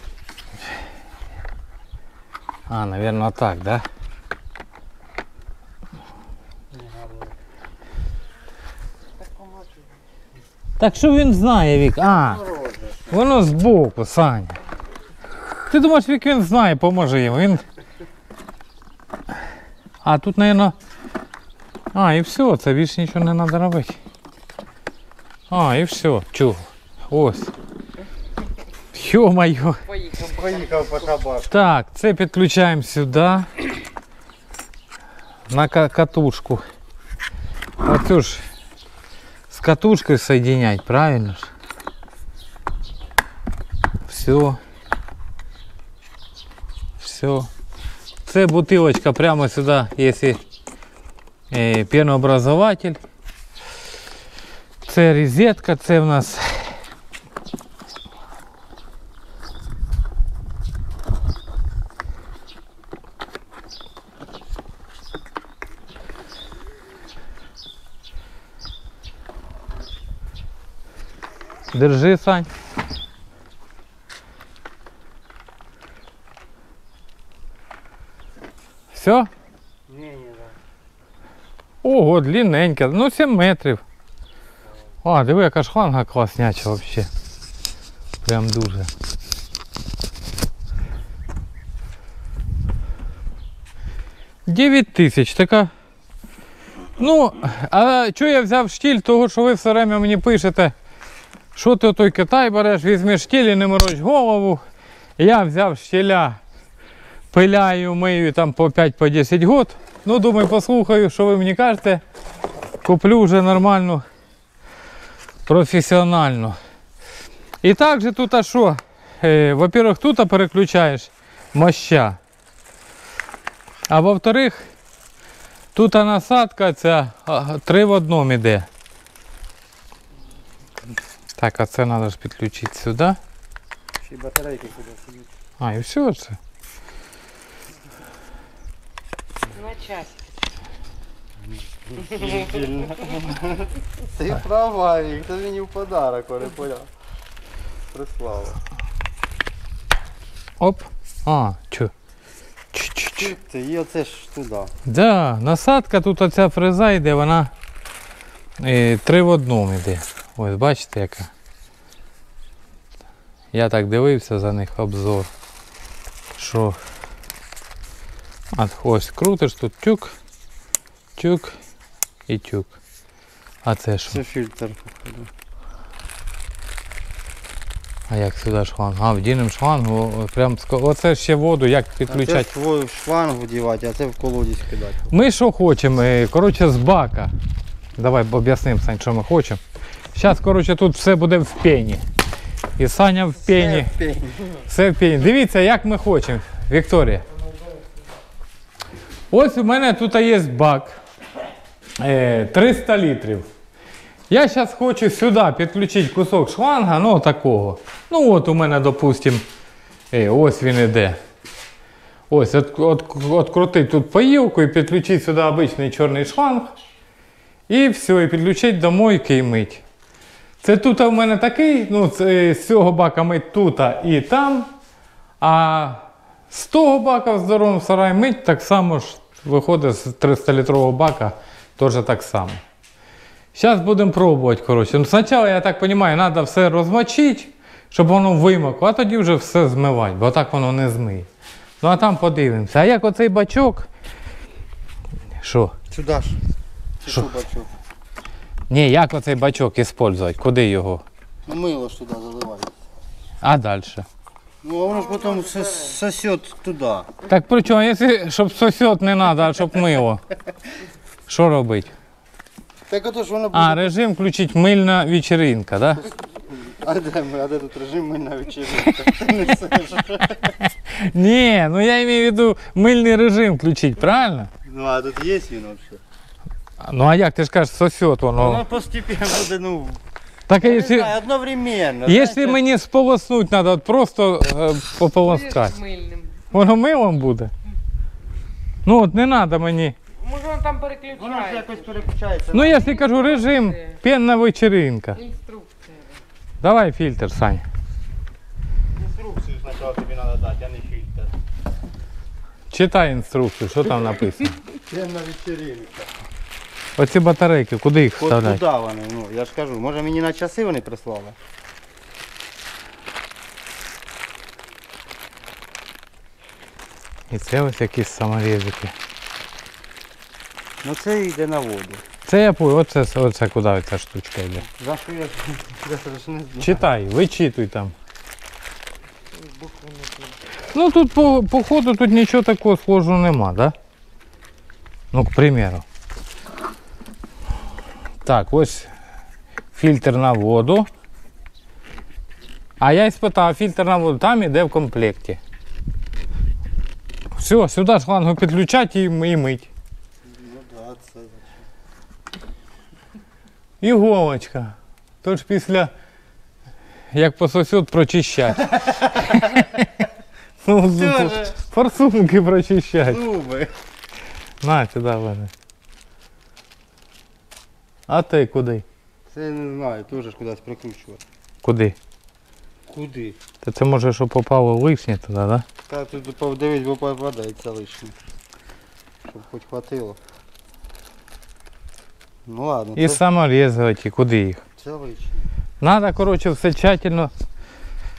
А, наверное, так, да? Так что он знает, Вик? А, воно збоку, Саня. Ти думаєш, Вік він знає, поможи йому. Він... А тут, наверное... А, і все, це більше нічого не треба робити. А, і все, чув. Ось. Ё-моё. Поїхав по шабаш. Так, це підключаємо сюди. На катушку. Оцю ж з катушкою соединять, правильно ж? Все. Все. Це бутилочка прямо сюди, якщо е, пенообразователь. Це розетка, це в нас Держи, Сань. Все? Ні, ні, да. Ого, длинненька. Ну 7 метрів. А, диви, яка шланга класняча взагалі. Прям дуже. Дев'ять тисяч, така. Ну, а чого я взяв штіль? Того, що ви все время мені пишете, що ти той Китай береш, візьми штіль і не мороч голову. Я взяв штіля, пиляю, мию там по 5-10 год. Ну, думаю, послухаю, що ви мені кажете. Куплю вже нормальну, професіональну. І також тут а що? Е, во-первых, тут переключаєш моща. А во-вторых, тут насадка ця а, три в одному іде. Так, а це треба ж підключити сюди. Ще й батарейки сюди сидять. А, і все це. На час. Ти права, Вік, це мені в подарок, Ореполя. Прислала. Оп. А, чо? Чу-чу-чу. Це і оце ж туди. Да, насадка тут оця фреза йде, вона е, три в одному йде. Ось бачите яка. Я так дивився за них обзор. Що. А, ось крутиш тут тюк, тюк і тюк. А це що? Це фільтр. походу. А як сюди шланг? А, вдінемо шлангу, прям оце ще воду, як А це підключати. ж твою шлангу дівати, а це в колодязь кидати. Ми що хочемо? е, Коротше, з бака. Давай об'яснимо, Сань, що ми хочемо. Зараз, коротше, тут все буде в пені. І Саня в пені. Все в пені. Дивіться, як ми хочемо, Вікторія. Ось у мене тут є бак. е, 300 літрів. Я зараз хочу сюди підключити кусок шланга, ну такого. Ну от у мене, допустим, е, ось він іде. Ось, от, от, тут поїлку і підключити сюди обичний чорний шланг. І все, і підключити до мойки і мить. Це тут у мене такий, ну це, з цього бака мить тут і там. А з того бака в здоровому сараї мить так само ж виходить з 300-літрового бака теж так само. Зараз будемо пробувати. коротше. Ну, спочатку, я так розумію, треба все розмочити, щоб воно вимокло, а тоді вже все змивати, бо так воно не змиє. Ну а там подивимося. А як оцей бачок, Що? Сюди ж. Що? бачок? Ні, як оцей бачок використовувати? Куди його? Ну мило ж туди заливають. А далі? Ну а воно ж потім сос- сосет туди. Так при чому, якщо щоб сосет не треба, а щоб мило. Що робити? Так ото ж воно буде. А, режим включить мильна вечеринка, да? А де, ми, а де тут режим ми на вечірку? Ні, ну я маю в виду мильний режим включить, правильно? Ну а тут є він взагалі? Ну а як ти ж кажеш, сосет воно. Воно постепенно буде, ну, Так а я не якщо, знаю, одновременно. якщо знаєте. мені сполоснуть треба, от просто е, пополоскати. Мильним. Воно милом буде. Ну от не треба мені. Може він там Воно ж якось переключається. Ну я ж кажу, режим пенна вечеринка. Інструкція. Давай фільтр, Сань. Інструкцію спочатку тобі треба дати, а не фільтр. Читай інструкцію, що там написано. Пенна вечеринка. Оці батарейки, куди їх От вставляти? куди вони? Ну, я ж кажу, може мені на часи вони прислали? І це ось якісь саморізики. Ну це йде на воду. Це я пою, оце, оце куди ця штучка йде. За що я, я ж не знаю. Читай, вичитуй там. Ну тут по, по ходу тут нічого такого схожого нема, да? Ну, к примеру. Так, ось фільтр на воду. А я й спитав, фільтр на воду там іде в комплекті. Все, сюди шлангу підключати і, і мить. Ну да, це Іголочка. Тож після як пососет прочищати. Ну. Форсунки прочищати. зуби. На, сюди мене. А ти куди? Це я не знаю, теж кудись прикручувати. Куди? Куди? Та це може, що попало лишнє туди, так? Да? Та тут подивись, бо попадається лишнє. Щоб хоч хватило. Ну ладно, І це, саморізувати, куди їх. це лишнє. Надо, коротше, все тщательно.